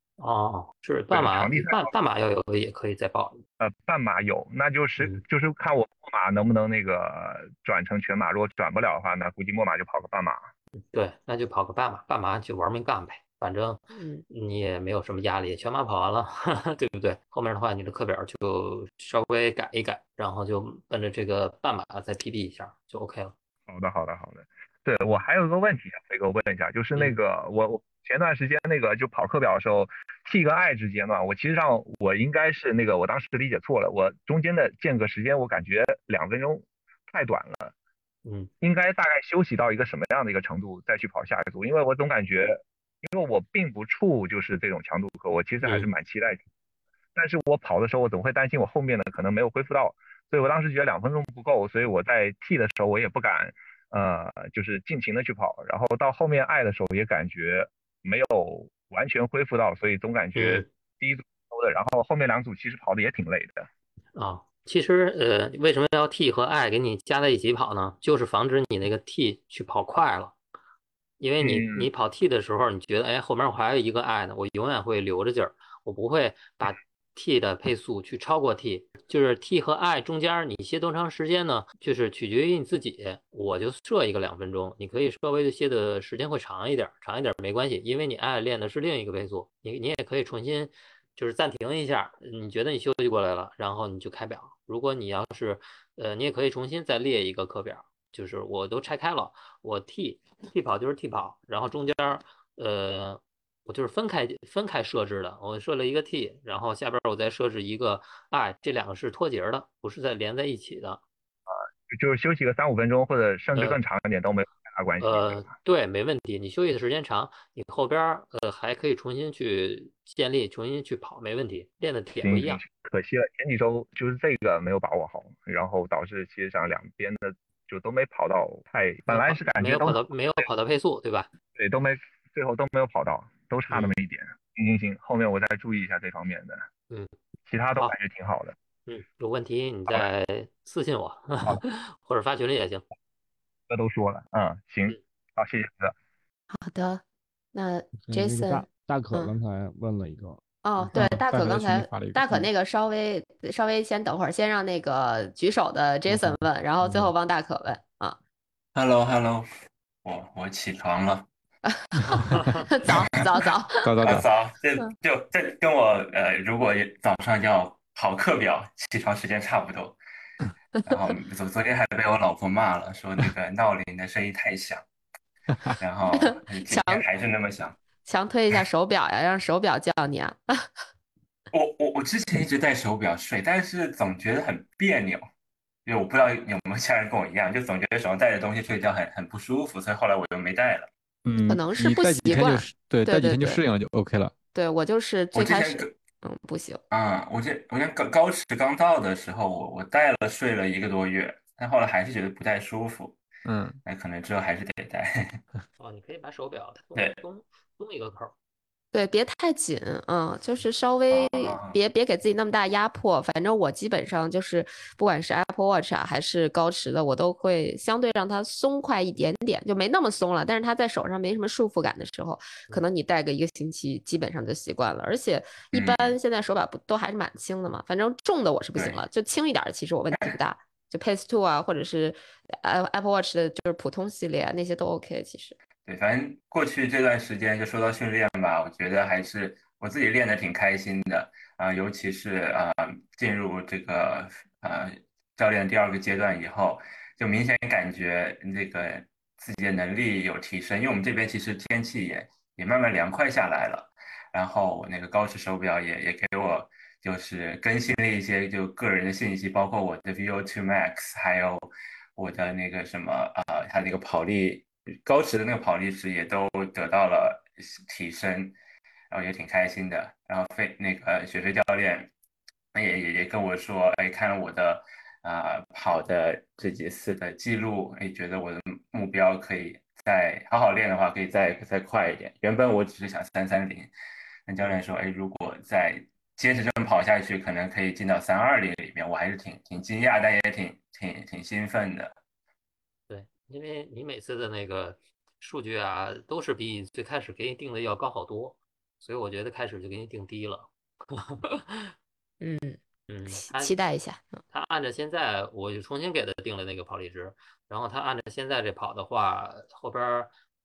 哦，是半马，半半马要有也可以再报。呃，半马有，那就是就是看我墨马能不能那个转成全马，如果转不了的话，那估计墨马就跑个半马。对，那就跑个半马，半马就玩命干呗，反正你也没有什么压力，全马跑完了，对不对？后面的话，你的课表就稍微改一改，然后就奔着这个半马再 PB 一下就 OK 了。好的，好的，好的。对我还有一个问题，飞哥问一下，就是那个我我。前段时间那个就跑课表的时候，T 跟 I 之间嘛，我其实上我应该是那个我当时理解错了，我中间的间隔时间我感觉两分钟太短了，嗯，应该大概休息到一个什么样的一个程度再去跑下一组，因为我总感觉，因为我并不怵就是这种强度课，我其实还是蛮期待，但是我跑的时候我总会担心我后面的可能没有恢复到，所以我当时觉得两分钟不够，所以我在 T 的时候我也不敢，呃，就是尽情的去跑，然后到后面爱的时候也感觉。没有完全恢复到，所以总感觉第一组的，然后后面两组其实跑的也挺累的。啊，其实呃，为什么要 T 和 I 给你加在一起跑呢？就是防止你那个 T 去跑快了，因为你你跑 T 的时候，你觉得哎后面我还有一个 I 呢，我永远会留着劲儿，我不会把。T 的配速去超过 T，就是 T 和 I 中间你歇多长时间呢？就是取决于你自己。我就设一个两分钟，你可以稍微的歇的时间会长一点，长一点没关系，因为你 I 练的是另一个配速，你你也可以重新就是暂停一下，你觉得你休息过来了，然后你就开表。如果你要是呃，你也可以重新再列一个课表，就是我都拆开了，我 T T 跑就是 T 跑，然后中间呃。我就是分开分开设置的，我设了一个 T，然后下边我再设置一个 I，这两个是脱节的，不是在连在一起的。啊，就是休息个三五分钟，或者甚至更长一点都没有太大关系。呃，对，没问题。你休息的时间长，你后边呃还可以重新去建立，重新去跑，没问题。练的点不一样。可惜了，前几周就是这个没有把握好，然后导致其实上两边的就都没跑到太，本来是感觉没有跑到没有跑到配速，对吧？对，都没最后都没有跑到。都差那么一点，行行行，后面我再注意一下这方面的。嗯，其他都感觉挺好的。嗯，有问题你再私信我，或者发群里也行。这都说了，嗯，行，好，谢谢哥。好的，那 Jason 大可刚才问了一个。哦，对，大可刚才大可那个稍微稍微先等会儿，先让那个举手的 Jason 问，然后最后帮大可问啊。Hello，Hello，我我起床了。早早早早早早，这就这跟我呃，如果早上要跑课表，起床时间差不多。然后 昨昨天还被我老婆骂了，说那个闹铃的声音太响。然后今天还是那么响。强推一下手表呀，让手表叫你啊。我我我之前一直戴手表睡，但是总觉得很别扭，因为我不知道有没有家人跟我一样，就总觉得手上戴着东西睡觉很很不舒服，所以后来我就没戴了。嗯，可能是不习惯，对，戴几天就适应了，就 OK 了。对我就是最开始，嗯，不行。啊，我这我这高高驰刚到的时候，我我戴了睡了一个多月，但后来还是觉得不太舒服。嗯，那可能之后还是得戴。哦，你可以把手表对松松一个扣。对，别太紧，嗯，就是稍微别别给自己那么大压迫。反正我基本上就是，不管是 Apple Watch 啊，还是高驰的，我都会相对让它松快一点点，就没那么松了。但是它在手上没什么束缚感的时候，可能你戴个一个星期，基本上就习惯了。而且一般现在手表不都还是蛮轻的嘛，反正重的我是不行了，就轻一点的其实我问题不大，就 Pace Two 啊，或者是 Apple Watch 的就是普通系列啊那些都 OK 其实。对，反正过去这段时间就说到训练吧，我觉得还是我自己练的挺开心的啊，尤其是啊进入这个呃教练第二个阶段以后，就明显感觉那个自己的能力有提升，因为我们这边其实天气也也慢慢凉快下来了，然后我那个高驰手表也也给我就是更新了一些就个人的信息，包括我的 VO2 Max，还有我的那个什么呃它那个跑力。高驰的那个跑力值也都得到了提升，然后也挺开心的。然后飞那个雪飞教练也也也跟我说，哎，看了我的啊跑的这几次的记录，哎，觉得我的目标可以再好好练的话，可以再再快一点。原本我只是想三三零，那教练说，哎，如果再坚持这么跑下去，可能可以进到三二零里面。我还是挺挺惊讶，但也挺挺挺兴奋的。因为你每次的那个数据啊，都是比你最开始给你定的要高好多，所以我觉得开始就给你定低了。嗯嗯，期待一下。他按照现在，我就重新给他定了那个跑力值，然后他按照现在这跑的话，后边